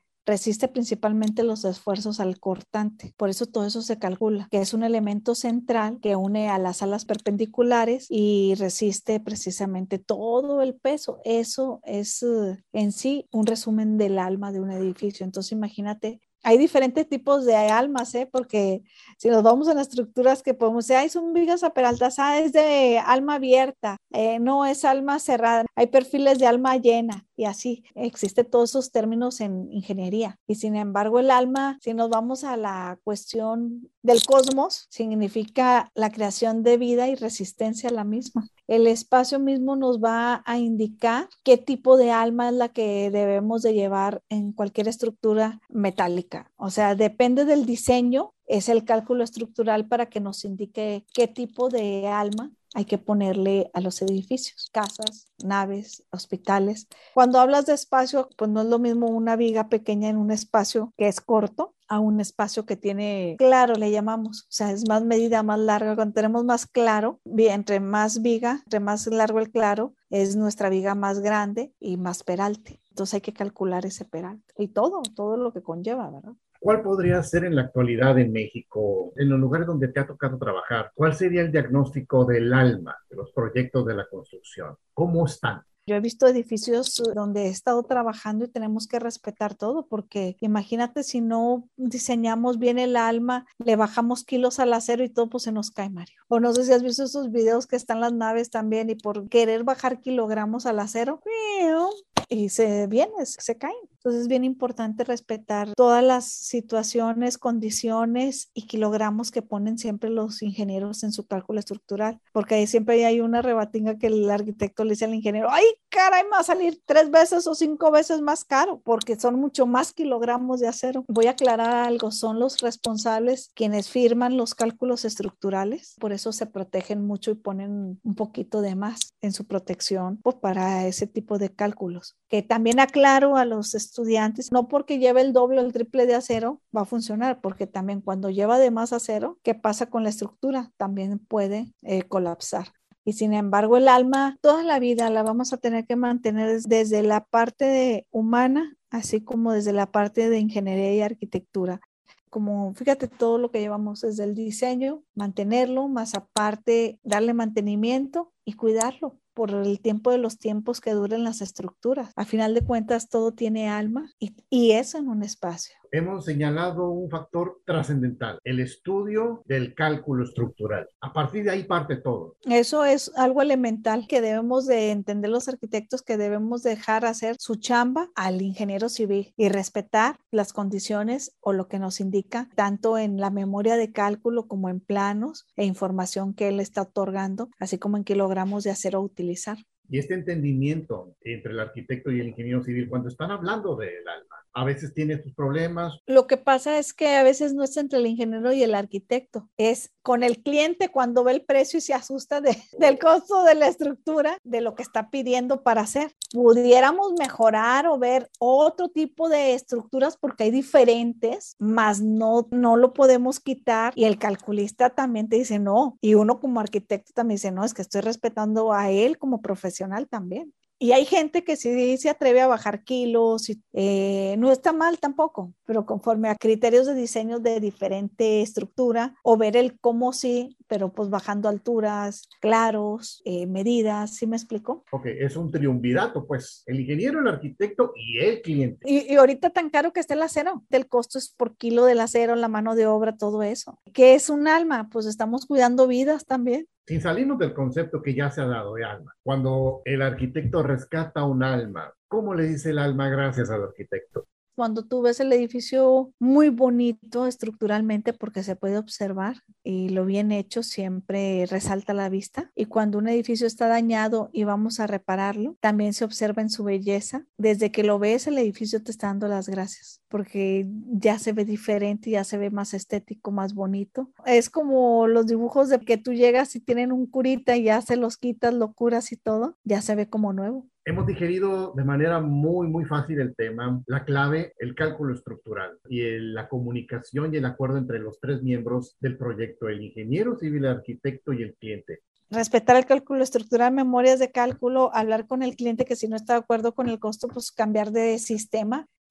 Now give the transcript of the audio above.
resiste principalmente los esfuerzos al cortante. Por eso todo eso se calcula, que es un elemento central que une a las alas perpendiculares y resiste precisamente todo el peso. Eso es eh, en sí un resumen del alma de un edificio. Entonces imagínate hay diferentes tipos de almas, ¿eh? porque si nos vamos a las estructuras que podemos hay son vigas aperaltas, ah, es de alma abierta, eh, no es alma cerrada, hay perfiles de alma llena y así existen todos esos términos en ingeniería. Y sin embargo, el alma, si nos vamos a la cuestión del cosmos, significa la creación de vida y resistencia a la misma. El espacio mismo nos va a indicar qué tipo de alma es la que debemos de llevar en cualquier estructura metálica. O sea, depende del diseño, es el cálculo estructural para que nos indique qué tipo de alma hay que ponerle a los edificios, casas, naves, hospitales. Cuando hablas de espacio, pues no es lo mismo una viga pequeña en un espacio que es corto a un espacio que tiene claro, le llamamos, o sea, es más medida, más larga. Cuando tenemos más claro, entre más viga, entre más largo el claro, es nuestra viga más grande y más peralte. Entonces hay que calcular ese peralte y todo, todo lo que conlleva, ¿verdad? ¿Cuál podría ser en la actualidad en México, en los lugares donde te ha tocado trabajar? ¿Cuál sería el diagnóstico del alma de los proyectos de la construcción? ¿Cómo están? Yo he visto edificios donde he estado trabajando y tenemos que respetar todo, porque imagínate si no diseñamos bien el alma, le bajamos kilos al acero y todo, pues se nos cae, Mario. O no sé si has visto esos videos que están las naves también y por querer bajar kilogramos al acero, y se vienen, se caen. Entonces es bien importante respetar todas las situaciones, condiciones y kilogramos que ponen siempre los ingenieros en su cálculo estructural, porque ahí siempre hay una rebatinga que el arquitecto le dice al ingeniero, ay, caray, me va a salir tres veces o cinco veces más caro, porque son mucho más kilogramos de acero. Voy a aclarar algo, son los responsables quienes firman los cálculos estructurales, por eso se protegen mucho y ponen un poquito de más en su protección pues, para ese tipo de cálculos. Que también aclaro a los estudiantes, no porque lleve el doble o el triple de acero va a funcionar, porque también cuando lleva de más acero, ¿qué pasa con la estructura? También puede eh, colapsar. Y sin embargo, el alma toda la vida la vamos a tener que mantener desde la parte de humana, así como desde la parte de ingeniería y arquitectura. Como fíjate todo lo que llevamos desde el diseño, mantenerlo, más aparte darle mantenimiento y cuidarlo por el tiempo de los tiempos que duren las estructuras. A final de cuentas, todo tiene alma y, y eso en un espacio hemos señalado un factor trascendental, el estudio del cálculo estructural. A partir de ahí parte todo. Eso es algo elemental que debemos de entender los arquitectos, que debemos dejar hacer su chamba al ingeniero civil y respetar las condiciones o lo que nos indica tanto en la memoria de cálculo como en planos e información que él está otorgando, así como en kilogramos de acero a utilizar. Y este entendimiento entre el arquitecto y el ingeniero civil, cuando están hablando del alma, a veces tiene sus problemas. Lo que pasa es que a veces no es entre el ingeniero y el arquitecto, es con el cliente cuando ve el precio y se asusta de, del costo de la estructura, de lo que está pidiendo para hacer. Pudiéramos mejorar o ver otro tipo de estructuras porque hay diferentes, más no, no lo podemos quitar y el calculista también te dice no, y uno como arquitecto también dice no, es que estoy respetando a él como profesional también. Y hay gente que sí se atreve a bajar kilos, y, eh, no está mal tampoco, pero conforme a criterios de diseño de diferente estructura o ver el cómo sí, pero pues bajando alturas, claros, eh, medidas, ¿sí me explico? Ok, es un triunvirato, pues el ingeniero, el arquitecto y el cliente. Y, y ahorita tan caro que está el acero, el costo es por kilo del acero, la mano de obra, todo eso. ¿Qué es un alma? Pues estamos cuidando vidas también sin salirnos del concepto que ya se ha dado de alma, cuando el arquitecto rescata un alma, ¿cómo le dice el alma gracias al arquitecto? Cuando tú ves el edificio muy bonito estructuralmente porque se puede observar y lo bien hecho siempre resalta la vista. Y cuando un edificio está dañado y vamos a repararlo, también se observa en su belleza. Desde que lo ves, el edificio te está dando las gracias porque ya se ve diferente, ya se ve más estético, más bonito. Es como los dibujos de que tú llegas y tienen un curita y ya se los quitas, locuras y todo, ya se ve como nuevo. Hemos digerido de manera muy, muy fácil el tema, la clave, el cálculo estructural y la comunicación y el acuerdo entre los tres miembros del proyecto, el ingeniero civil, el arquitecto y el cliente respetar el cálculo estructural, memorias de cálculo, hablar con el cliente que si no está de acuerdo con el costo, pues cambiar de sistema.